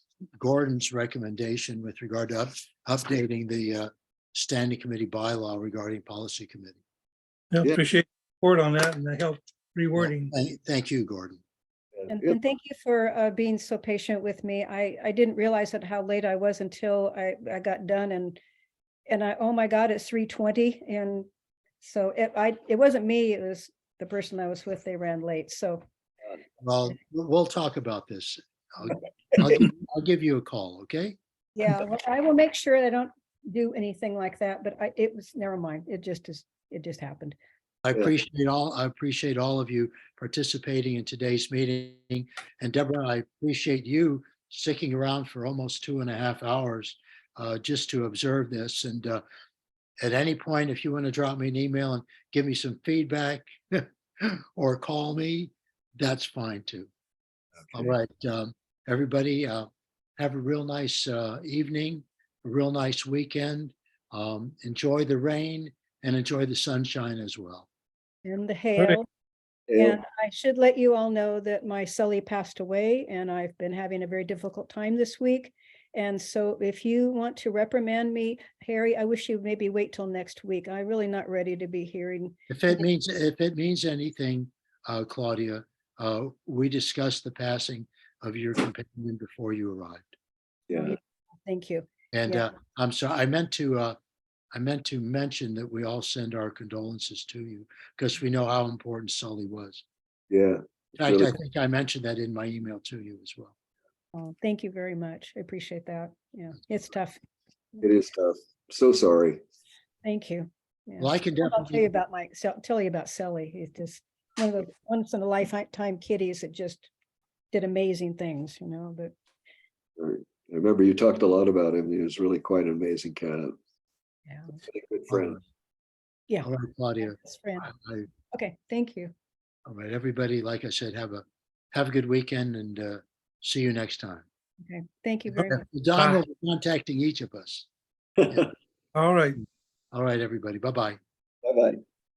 Gordon's recommendation with regard to up- updating the uh, standing committee bylaw regarding policy committee. I Yeah. appreciate the support on that and the help rewording. Thank- Thank you, Gordon. And, Yep. and thank you for uh, being so patient with me. I, I didn't realize that how late I was until I, I got done and, and I, oh my God, it's three twenty. And so it, I, it wasn't me, it was the person I was with, they ran late. So Well, we'll talk about this. I'll, I'll give- I'll give you a call, okay? yeah, well, I will make sure I don't do anything like that, but I, it was, never mind. It just is, it just happened. I Yeah. appreciate all, I appreciate all of you participating in today's meeting. And Deborah, I appreciate you sticking around for almost two and a half hours uh, just to observe this. And uh, at any point, if you want to drop me an email and give me some feedback or call me, that's fine too. All right, um, everybody, uh, have a real nice uh, evening, a real nice weekend. Um, Enjoy the rain and enjoy the sunshine as well. And the hail. Yeah, And I should let you all know that my Sully passed away and I've been having a very difficult time this week. And so if you want to reprimand me, Harry, I wish you maybe wait till next week. I'm really not ready to be hearing. If it means, if it means anything, uh, Claudia, uh, we discussed the passing of your companion before you arrived. yeah. Thank you. And, Yeah. uh, I'm sorry, I meant to, uh, I meant to mention that we all send our condolences to you because we know how important Sully was. yeah. In fact, Really. I think I mentioned that in my email to you as well. Oh, Thank you very much. I appreciate that. Yeah, it's tough. It is tough. So sorry. Thank you. Yeah. Well, I can I'll tell you definitely, about my, so- tell you about Sully. He's just one of the once in a lifetime kitties that just did amazing things, you know, but I remember you talked a lot about him. He was really quite an amazing cat. and yeah. a Oh, Good friend. Yeah. all right, Claudia, best friend. I, I- Okay, thank you. all right, everybody, like I said, have a, have a good weekend and, uh, see you next time. Okay, thank you very much. Don will be contacting each of us. Bye-bye. All right. All right, everybody. Bye-bye.